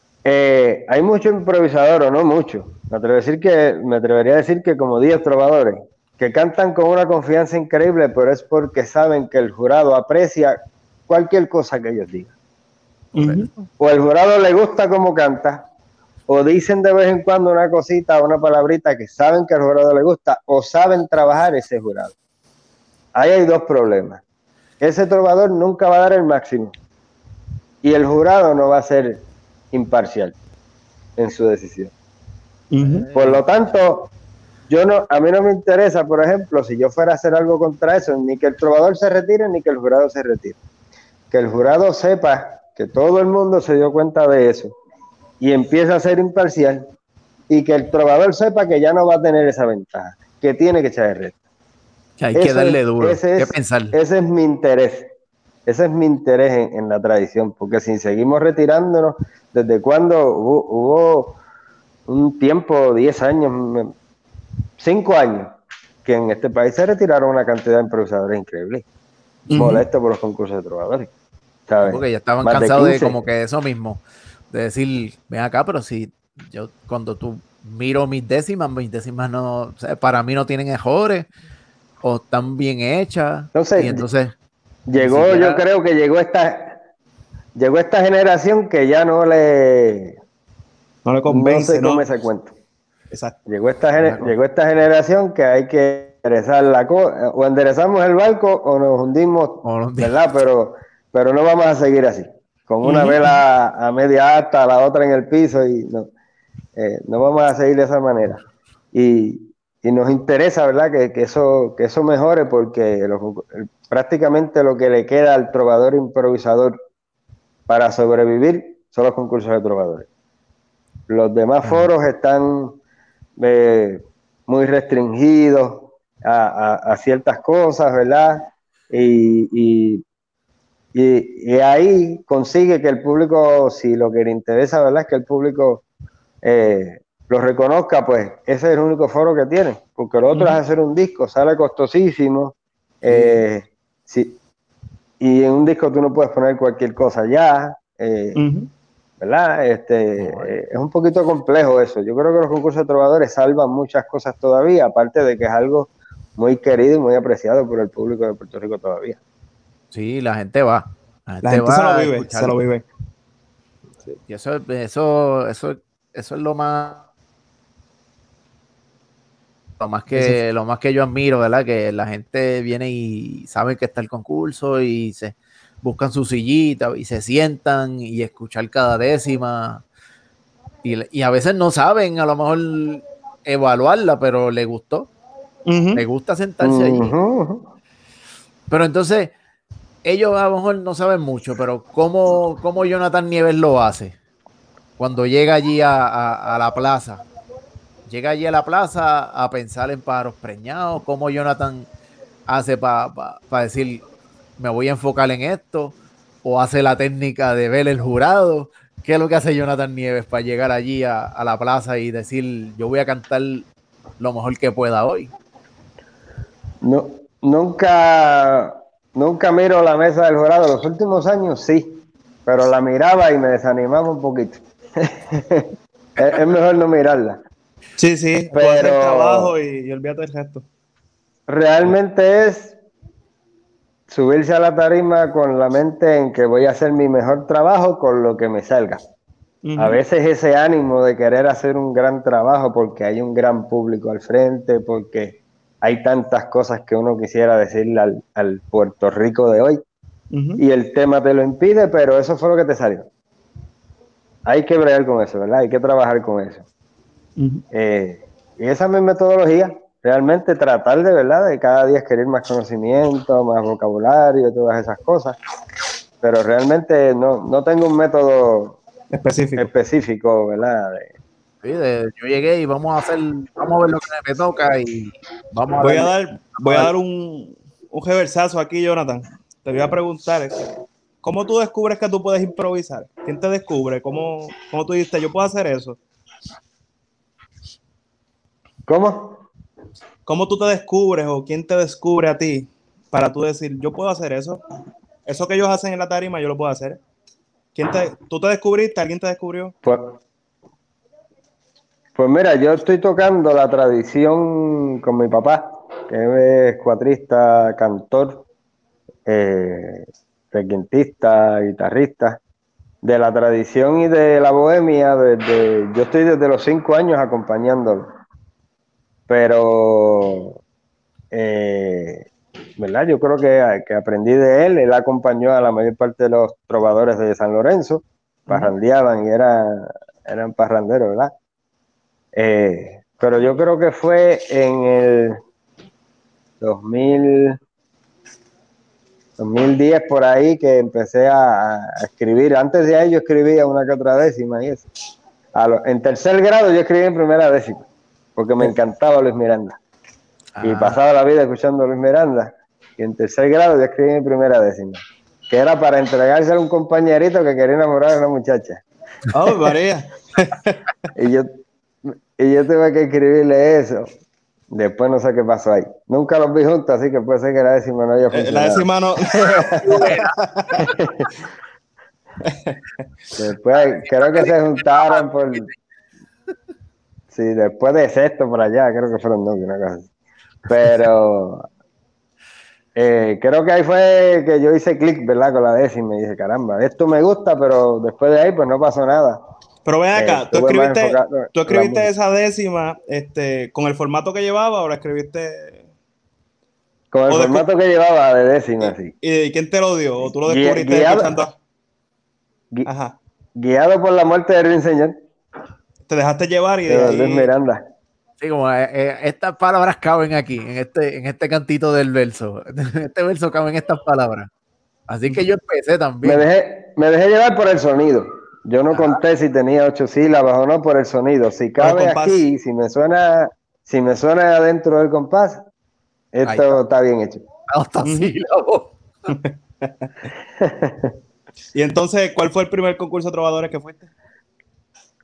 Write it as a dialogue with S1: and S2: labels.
S1: eh, hay mucho improvisador, o no mucho. Me, atrevo a decir que, me atrevería a decir que como 10 trovadores, que cantan con una confianza increíble, pero es porque saben que el jurado aprecia cualquier cosa que ellos digan. O el jurado le gusta cómo canta, o dicen de vez en cuando una cosita o una palabrita que saben que al jurado le gusta o saben trabajar ese jurado. Ahí hay dos problemas. Ese trovador nunca va a dar el máximo y el jurado no va a ser imparcial en su decisión. Por lo tanto, yo no, a mí no me interesa, por ejemplo, si yo fuera a hacer algo contra eso, ni que el trovador se retire ni que el jurado se retire. Que el jurado sepa que todo el mundo se dio cuenta de eso y empieza a ser imparcial y que el trovador sepa que ya no va a tener esa ventaja, que tiene que echar de recta.
S2: hay que darle duro, ese es,
S1: pensar. Ese es mi interés, ese es mi interés en, la tradición, porque si seguimos retirándonos, ¿desde cuando hubo, un tiempo, 10 años, 5 años, que en este país se retiraron una cantidad de improvisadores increíble? molesto por los concursos de trovadores.
S2: Porque ya estaban cansados de, como que eso mismo, de decir, ven acá, pero si yo cuando tú miro mis décimas, mis décimas no, para mí no tienen errores o están bien hechas.
S1: Entonces, y entonces llegó, yo creo que llegó esta, llegó esta generación que ya no le,
S3: no le convence,
S1: no se ese cuento. Exacto. Llegó esta, llegó esta generación que hay que enderezar la cosa, o enderezamos el barco o nos hundimos, ¿verdad? Pero, pero no vamos a seguir así, con una vela a media alta, la otra en el piso y no, eh, no vamos a seguir de esa manera. Y, nos interesa, ¿verdad? Que, que, eso, que eso mejore porque prácticamente lo que le queda al trovador improvisador para sobrevivir son los concursos de trovadores. Los demás foros están eh, muy restringidos a, ciertas cosas, ¿verdad? Y, y, ahí consigue que el público, si lo que le interesa, ¿verdad? Es que el público eh, lo reconozca, pues ese es el único foro que tiene, porque lo otro es hacer un disco, sale costosísimo. Eh, y en un disco tú no puedes poner cualquier cosa ya. ¿verdad? Este, eh, es un poquito complejo eso. Yo creo que los concursos de trovadores salvan muchas cosas todavía, aparte de que es algo muy querido y muy apreciado por el público de Puerto Rico todavía.
S2: Sí, la gente va.
S3: La gente, se lo vive, se lo vive.
S2: Y eso, eso, eso, eso es lo más lo más que lo más que yo admiro, ¿verdad? Que la gente viene y sabe que está el concurso y se buscan su sillita y se sientan y escuchar cada décima. Y, a veces no saben a lo mejor evaluarla, pero le gustó. Le gusta sentarse allí. Pero entonces, ellos a lo mejor no saben mucho, pero ¿cómo, cómo Jonathan Nieves lo hace? Cuando llega allí a, la plaza. Llega allí a la plaza a pensar en pájaros preñados. ¿Cómo Jonathan hace para decir, me voy a enfocar en esto, o hace la técnica de ver el jurado. ¿Qué es lo que hace Jonathan Nieves para llegar allí a, la plaza y decir, yo voy a cantar lo mejor que pueda hoy?
S1: No, nunca, nunca miro la mesa del jurado. Los últimos años sí, pero la miraba y me desanimaba un poquito. es, mejor no mirarla.
S3: Sí, sí, pero hacer trabajo y, y olvídate del gesto.
S1: Realmente es subirse a la tarima con la mente en que voy a hacer mi mejor trabajo con lo que me salga. A veces ese ánimo de querer hacer un gran trabajo porque hay un gran público al frente, porque hay tantas cosas que uno quisiera decirle al, Puerto Rico de hoy y el tema te lo impide, pero eso fue lo que te salió. Hay que bregar con eso, ¿verdad? Hay que trabajar con eso. Eh, y esa es mi metodología realmente tratar de verdad de cada día adquirir más conocimiento, más vocabulario, todas esas cosas. Pero realmente no, no tengo un método específico, específico ¿verdad?
S2: Yo llegué y vamos a hacer, vamos a ver lo que me toca y vamos
S3: a voy a dar, voy a dar un, un reversazo aquí, Jonathan. Te voy a preguntar, ¿cómo tú descubres que tú puedes improvisar? ¿Quién te descubre? ¿Cómo, cómo tú dices, yo puedo hacer eso?
S1: ¿Cómo?
S3: ¿Cómo tú te descubres o quién te descubre a ti para tú decir, yo puedo hacer eso? Eso que ellos hacen en la tarima, yo lo puedo hacer. ¿Quién te, ¿Tú te descubriste? ¿Alguien te descubrió?
S1: Pues, pues mira, yo estoy tocando la tradición con mi papá, que es cuatrista, cantor, eh, requintista, guitarrista, de la tradición y de la bohemia. Desde, yo estoy desde los cinco años acompañándolo pero, eh, ¿verdad? Yo creo que, que, aprendí de él. Él acompañó a la mayor parte de los trovadores de San Lorenzo, parrandeaban y era, eran parranderos, ¿verdad? Eh, pero yo creo que fue en el 2000, 2010 por ahí que empecé a, escribir. Antes de ahí yo escribía una que otra décima y eso. en tercer grado yo escribí en primera décima porque me encantaba Luis Miranda. Y ah. pasaba la vida escuchando a Luis Miranda. Y en tercer grado yo escribí mi primera décima, que era para entregarse a un compañerito que quería enamorar a una muchacha.
S3: Oh, María.
S1: y, yo, y yo tuve que escribirle eso. Después no sé qué pasó ahí. Nunca los vi juntos, así que puede ser que la décima no haya
S3: funcionado. La décima no.
S1: después creo que se juntaron por. Sí, después de sexto por allá, creo que fueron dos, una cosa así. Pero eh, creo que ahí fue que yo hice clic, ¿verdad? Con la décima y dije, caramba, esto me gusta, pero después de ahí pues no pasó nada.
S3: Pero ven acá, eh, tú escribiste, tú escribiste esa décima este, con el formato que llevaba o la escribiste.
S1: Con el formato que llevaba de décima, sí.
S3: ¿Y quién te lo dio? ¿O tú lo descubriste
S1: guiado, escuchando? Ajá. Guiado por la muerte de Erwin Señor.
S3: Te dejaste llevar y de,
S1: Luis Miranda.
S2: Sí, como eh, eh, estas palabras caben aquí, en este, en este cantito del verso. En este verso caben estas palabras. Así que yo empecé también.
S1: Me dejé, me dejé llevar por el sonido. Yo no conté si tenía ocho sílabas o no por el sonido. Si cabe aquí, si me suena, si me suena adentro del compás, esto está. bien hecho.
S3: y entonces, ¿cuál fue el primer concurso de trovadores que fuiste?